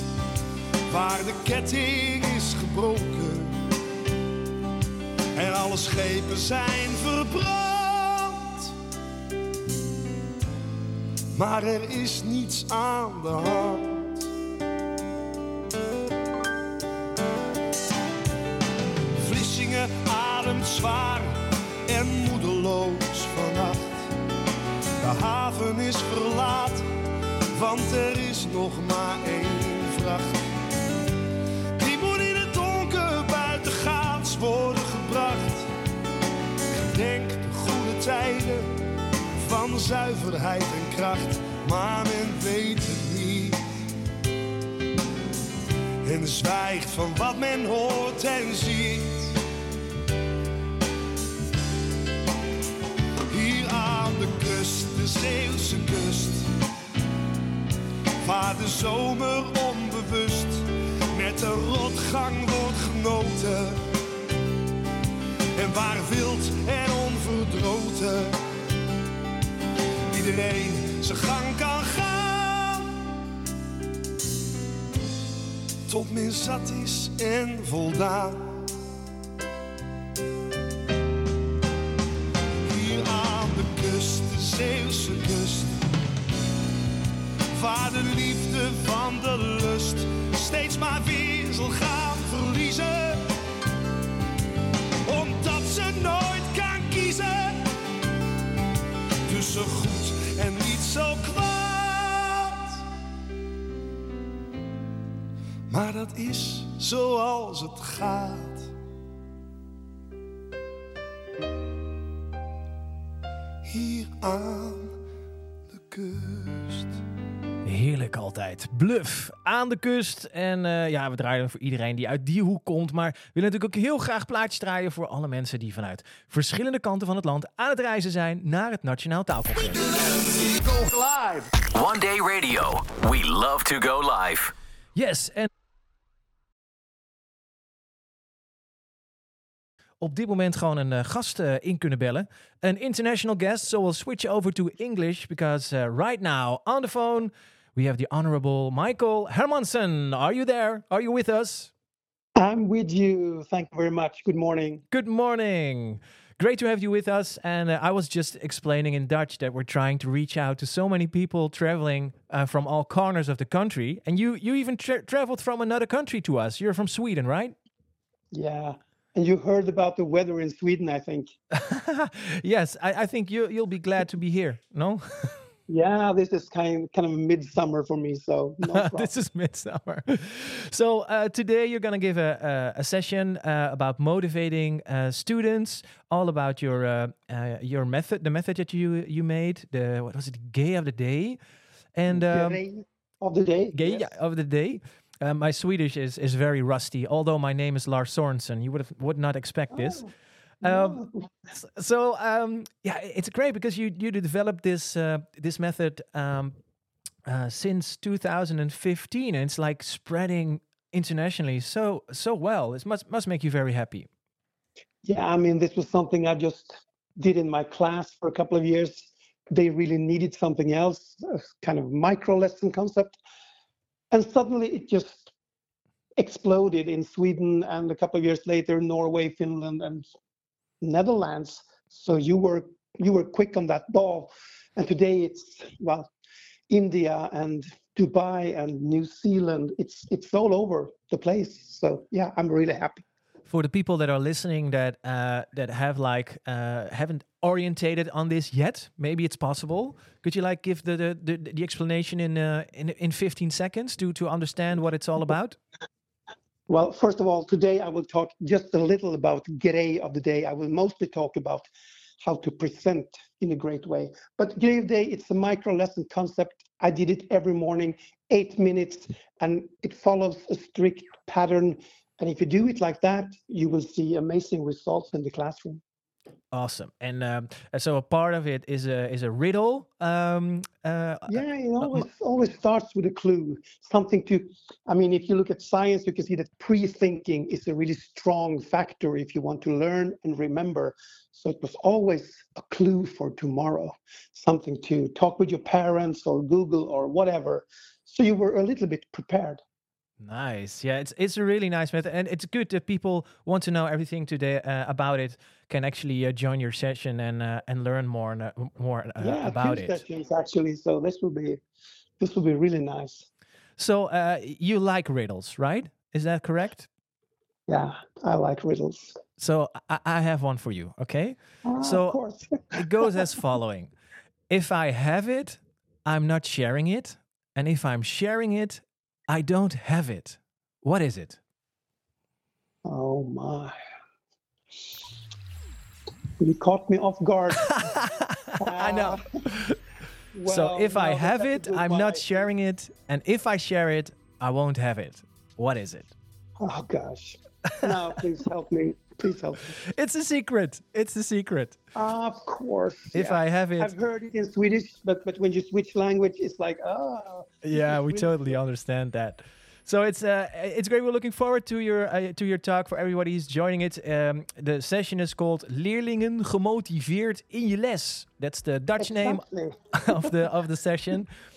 waar de ketting is gebroken en alle schepen zijn verbrand. maar er is niets aan de hand. Vlissingen ademt zwaar en moedeloos vannacht. De haven is verlaten, want er is nog maar één vracht. Die moet in het donker buitengaats worden gebracht. Gedenk de goede tijden van zuiverheid en kracht, maar men weet het niet. En zwijgt van wat men hoort en ziet. Zeeuwse kust, waar de zomer onbewust met de rotgang wordt genoten. En waar wild en onverdroten iedereen zijn gang kan gaan. Tot men zat is en voldaan. Is zoals het gaat. Hier aan de kust. Heerlijk altijd. Bluff aan de kust. En eh, ja, we draaien voor iedereen die uit die hoek komt. Maar we willen natuurlijk ook heel graag plaatjes draaien voor alle mensen die vanuit verschillende kanten van het land aan het reizen zijn naar het Nationaal Taalcongres. One Day Radio. We love to go live. Yes, en op dit moment gewoon een eh, gast eh, in kunnen bellen. Een international guest, so we'll switch over to English because uh, right now on the phone we have the honorable Michael Hermansen. Are you there? Are you with us? I'm with you. Thank you very much. Good morning. Good morning. Great to have you with us. And uh, I was just explaining in Dutch that we're trying to reach out to so many people traveling uh, from all corners of the country. And you, you even tra- traveled from another country to us. You're from Sweden, right? Yeah, And you heard about the weather in Sweden, I think. yes, I, I think you you'll be glad to be here. No, Yeah, this is kind kind of midsummer for me, so no this is midsummer. So uh, today you're gonna give a a, a session uh, about motivating uh, students, all about your uh, uh, your method, the method that you you made, the what was it, gay of the day, and um, Gay of the day. gay yes. of the day. Uh, my Swedish is is very rusty. Although my name is Lars Sorensen, you would have would not expect this. Um, s- so um, yeah, it's great because you you developed this uh, this method um, uh, since 2015, and it's like spreading internationally so so well. It must must make you very happy. Yeah, I mean, this was something I just did in my class for a couple of years. They really needed something else, a kind of micro lesson concept. And suddenly it just exploded in Sweden and a couple of years later, Norway, Finland, and Netherlands. So you were you were quick on that ball. And today it's well, India and Dubai and New Zealand. It's it's all over the place. So yeah, I'm really happy. For the people that are listening that uh, that have like uh, haven't orientated on this yet, maybe it's possible. Could you like give the the, the, the explanation in uh, in in 15 seconds to to understand what it's all about? Well, first of all, today I will talk just a little about Gray of the Day. I will mostly talk about how to present in a great way. But Gray of the Day, it's a micro lesson concept. I did it every morning, eight minutes, and it follows a strict pattern. And if you do it like that, you will see amazing results in the classroom. Awesome. And um, uh, so a part of it is a is a riddle. Um, uh, Yeah, it always always starts with a clue, something to. I mean, if you look at science, you can see that pre-thinking is a really strong factor if you want to learn and remember. So it was always a clue for tomorrow, something to talk with your parents or Google or whatever. So you were a little bit prepared. Nice. Yeah, it's it's a really nice method, and it's good that people want to know everything today uh, about it. Can actually uh, join your session and uh, and learn more and, uh, more uh, yeah, a about few it. sessions actually. So this will be, this will be really nice. So uh, you like riddles, right? Is that correct? Yeah, I like riddles. So I, I have one for you. Okay. Ah, so it goes as following: If I have it, I'm not sharing it, and if I'm sharing it, I don't have it. What is it? Oh my. You caught me off guard. I know. Well, so if I have it, I'm not sharing it, and if I share it, I won't have it. What is it? Oh gosh. No, please help me. Please help me. It's a secret. It's a secret. Of course. If yeah. I have it, I've heard it in Swedish, but but when you switch language, it's like oh. yeah, we totally understand that. So it's uh, it's great. We're looking forward to your uh, to your talk for everybody who's joining it. Um, the session is called Leerlingen gemotiveerd in je les. That's the Dutch name of the of the session.